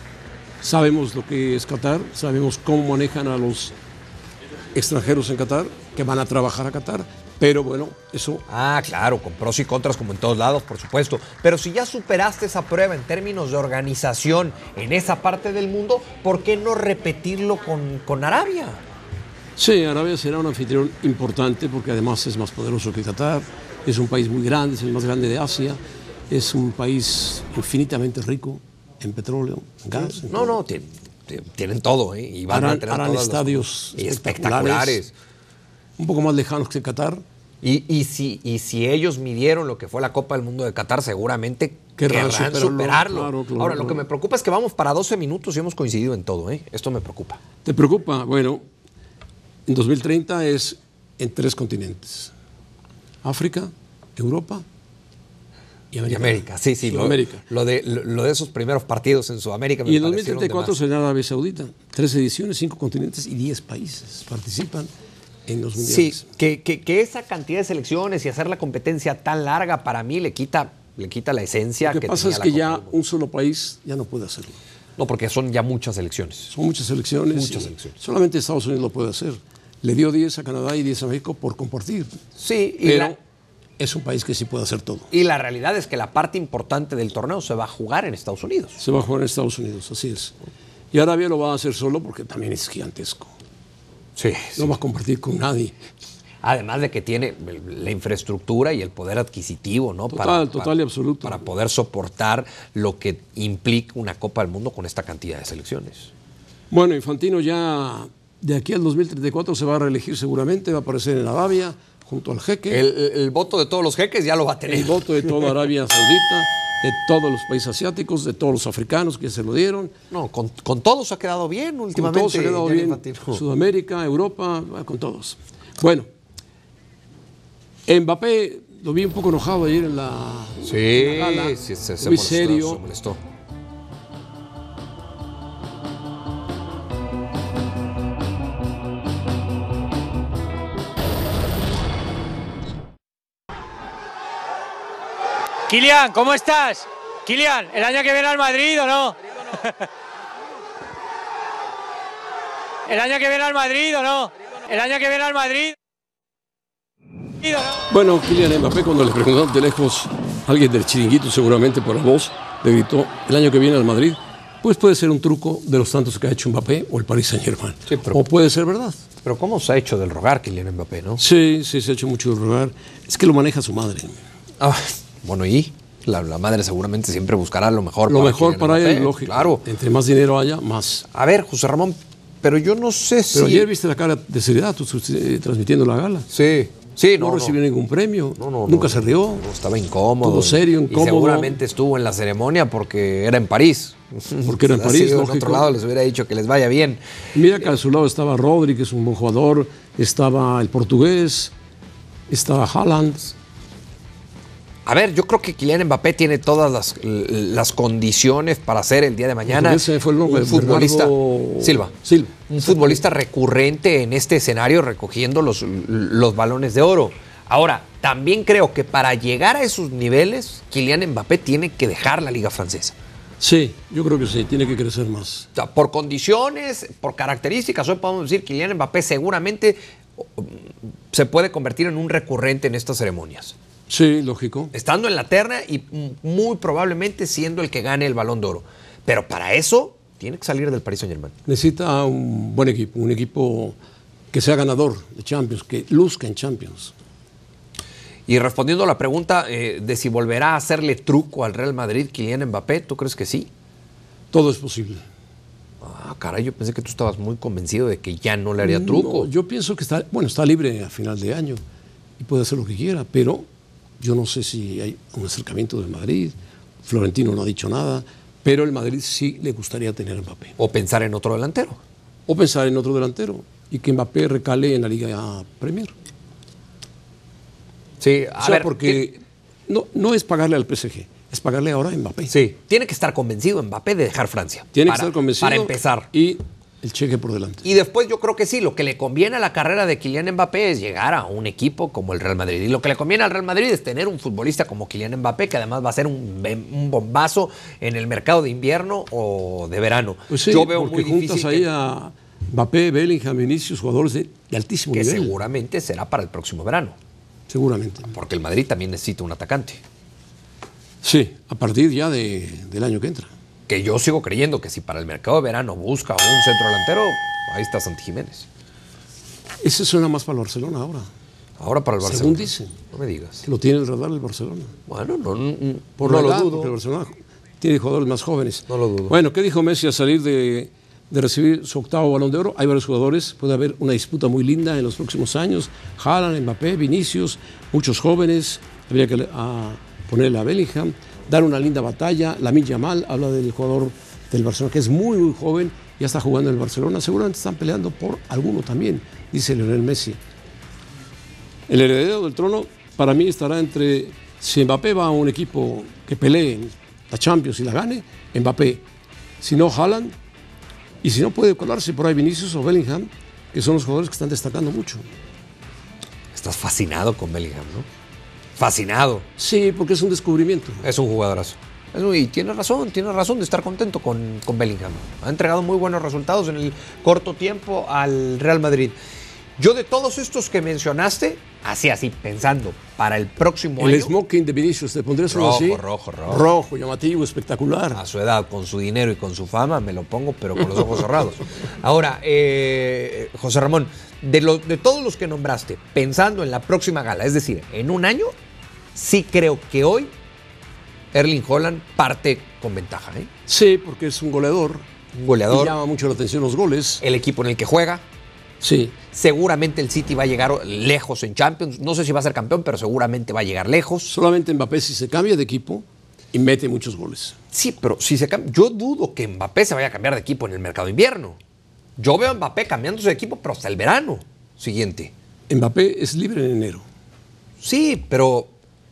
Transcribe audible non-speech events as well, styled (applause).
Sabemos lo que es Qatar, sabemos cómo manejan a los extranjeros en Qatar, que van a trabajar a Qatar, pero bueno, eso ah, claro, con pros y contras como en todos lados, por supuesto. Pero si ya superaste esa prueba en términos de organización en esa parte del mundo, ¿por qué no repetirlo con, con Arabia? Sí, Arabia será un anfitrión importante porque además es más poderoso que Qatar, es un país muy grande, es el más grande de Asia, es un país infinitamente rico en petróleo, en gas. en No, todo. no, ti- ti- tienen todo, ¿eh? Y van a Harán- tener harán todas las- estadios y espectaculares. espectaculares. Un poco más lejanos que Qatar. Y, y si, y si ellos midieron lo que fue la Copa del Mundo de Qatar, seguramente Querrán querrán, superarlo, superarlo. claro, claro, Ahora, claro. lo que me preocupa es que vamos para 12 minutos y hemos coincidido en todo. ¿eh? Esto me preocupa. ¿Te preocupa? Bueno, en 2030 es en tres continentes. África, Europa y Y América. América, sí, sí. Lo, Sudamérica. lo de, lo, lo de esos primeros partidos en Sudamérica me Y en parecieron de 2034 más. será Arabia Saudita. Tres ediciones, cinco continentes y diez países participan en los Sí, mundiales. que, que- que esa cantidad de selecciones y hacer la competencia tan larga para mí le quita, le quita la esencia Lo que pasa tenía es la que Copa ya del Mundo. un solo país ya no puede hacerlo. No, porque son ya muchas selecciones. Son muchas elecciones. Muchas y elecciones. Solamente Estados Unidos lo puede hacer. Le dio 10 a Canadá y 10 a México por compartir. Sí, y Pero la- es un país que sí puede hacer todo. Y la realidad es que la parte importante del torneo se va a jugar en Estados Unidos. Se va a jugar en Estados Unidos, así es. Y Arabia lo va a hacer solo porque también es gigantesco. Sí. No va a compartir con nadie. Además de que tiene la infraestructura y el poder adquisitivo, ¿no? Total, total y absoluto. Para poder soportar lo que implica una Copa del Mundo con esta cantidad de selecciones. Bueno, Infantino ya de aquí al 2034 se va a reelegir seguramente, va a aparecer en Arabia junto al jeque. El, el voto de todos los jeques ya lo va a el tener. voto de toda Arabia Saudita, de todos los países asiáticos, de todos los africanos que ya se lo dieron. No, con, con todos ha quedado bien Con últimamente. todos se ha quedado Gianni bien. Infantino. (laughs) Sudamérica, Europa, ah, con todos. Bueno, Mbappé lo vi un poco enojado ayer en la, en la Sí, gala. sí, se, se Muy molestó, serio. se molestó. Kilian, ¿cómo estás? Kilian, ¿el año que viene al Madrid o no? (laughs) ¿El año que viene al Madrid o no? ¿El año que viene al Madrid? ¿Y o no? Bueno, Kylian Mbappé, cuando le preguntaron de lejos, alguien del chiringuito seguramente por la voz, le gritó, el año que viene al Madrid, pues puede ser un truco de los tantos que ha hecho Mbappé o el Paris Saint Germain. Sí, pero- O puede ser verdad. Pero ¿cómo se ha hecho del rogar Kylian Mbappé, no? Sí, sí, se ha hecho mucho rogar. Es que lo maneja su madre. Ah, bueno, y la, la madre seguramente siempre buscará lo mejor. Lo para mejor Kylian para él, Mbappé, lógico. Claro. Entre más dinero haya, más. A ver, José Ramón, pero yo no sé si. Pero ayer viste la cara de seriedad tú, eh, transmitiendo la gala. Sí, sí, no. No, no. recibió ningún premio. No, no, Nunca no, se rió. no, estaba incómodo. Estuvo serio, Y incómodo. seguramente estuvo en la ceremonia porque era en París. Porque era en (laughs) Ha París, sido en lógico. otro lado les hubiera dicho que les vaya bien. Mira que a su lado estaba Rodri, que es un buen jugador, estaba el portugués, estaba Haaland. A ver, yo creo que Kylian Mbappé tiene todas las, las condiciones para ser el día de mañana Ese fue el nombre, un futbolista Bernardo Silva, Silva. un futbolista recurrente en este escenario recogiendo los, los balones de oro. Ahora, también creo que para llegar a esos niveles, Kylian Mbappé tiene que dejar la liga francesa. Sí, yo creo que sí, tiene que crecer más. O sea, por condiciones, por características, hoy podemos decir que Kylian Mbappé seguramente um, se puede convertir en un recurrente en estas ceremonias. Sí, lógico. Estando en la terna y muy probablemente siendo el que gane el balón de oro. Pero para eso tiene que salir del Paris Saint Germain. Necesita un buen equipo, un equipo que sea ganador de Champions, que luzca en Champions. Y respondiendo a la pregunta eh, de si volverá a hacerle truco al Real Madrid Kylian Mbappé, ¿tú crees que sí? Todo es posible. Ah, caray, yo pensé que tú estabas muy convencido de que ya no le haría truco. No, yo pienso que está, bueno, está libre a final de año y puede hacer lo que quiera, pero yo no sé si hay un acercamiento del Madrid. Florentino no ha dicho nada, pero el Madrid sí le gustaría tener a Mbappé. O pensar en otro delantero. O pensar en otro delantero y que Mbappé recale en la Liga Premier. Sí, a O sea, ver, porque no, no es pagarle al PSG, es pagarle ahora a Mbappé. Sí, tiene que estar convencido Mbappé de dejar Francia. Tiene para- que estar convencido. Para empezar. Y el cheque por delante. Y después yo creo que sí, lo que le conviene a la carrera de Kylian Mbappé es llegar a un equipo como el Real Madrid. Y lo que le conviene al Real Madrid es tener un futbolista como Kylian Mbappé, que además va a ser un, be- un bombazo en el mercado de invierno o de verano. Pues sí, yo veo porque muy juntas difícil ahí que, a Mbappé, Bellingham, Vinicius, jugadores de, de altísimo que nivel. seguramente será para el próximo verano, Seguramente. porque el Madrid también necesita un atacante. Sí, a partir ya de, del año que entra. Que yo sigo creyendo que si para el mercado de verano busca un centro delantero, ahí está Santi Jiménez. Ese suena más para el Barcelona ahora. Ahora para el Barcelona. Según dicen. No me digas. Que lo tiene el radar el Barcelona. Bueno, no, no- Por no la lo edad, dudo. porque el Barcelona tiene jugadores más jóvenes. No lo dudo. Bueno, ¿qué dijo Messi al salir de, de recibir su octavo balón de oro? Hay varios jugadores, puede haber una disputa muy linda en los próximos años. Haaland, Mbappé, Vinicius, muchos jóvenes. Habría que le- a ponerle a Bellingham, dar una linda batalla. Lamin Yamal habla del jugador del Barcelona que es muy, muy joven, ya está jugando en el Barcelona. Seguramente están peleando por alguno también, dice Lionel Messi. El heredero del trono para mí estará entre si Mbappé va a un equipo que pelee en la Champions y la gane, Mbappé. Si no, Haaland. Y si no puede colarse por ahí Vinicius o Bellingham, que son los jugadores que están destacando mucho. Estás fascinado con Bellingham, ¿no? Fascinado. Sí, porque es un descubrimiento. Es un jugadorazo. Es un- y tiene razón, tiene razón de estar contento con, con Bellingham. Ha entregado muy buenos resultados en el corto tiempo al Real Madrid. Yo de todos estos que mencionaste, así, así, pensando, para el próximo El año, smoking de Vinicius, ¿te pondrías uno Rojo, así? rojo, rojo. Ah, Rojo, llamativo, espectacular. a su edad, con su dinero y con su fama, me lo pongo, pero con los ojos cerrados. Ahora, eh, José Ramón, de, lo- de todos los que nombraste, pensando en la próxima gala, es decir, en un año, sí creo que hoy Erling Holland parte con ventaja. ¿eh? Sí, porque es un goleador. Un Y goleador, llama mucho la atención los goles. el equipo en el que juega. Sí. Seguramente el City va a llegar lejos en Champions. No sé si va a ser campeón, pero seguramente va a llegar lejos. Solamente Mbappé si se cambia de equipo y mete muchos goles. Sí, pero si se cambia. Yo dudo que Mbappé se vaya a cambiar de equipo en el mercado de invierno. Yo veo a Mbappé cambiándose de equipo, pero hasta el verano siguiente. Mbappé es libre en enero. Sí, pero,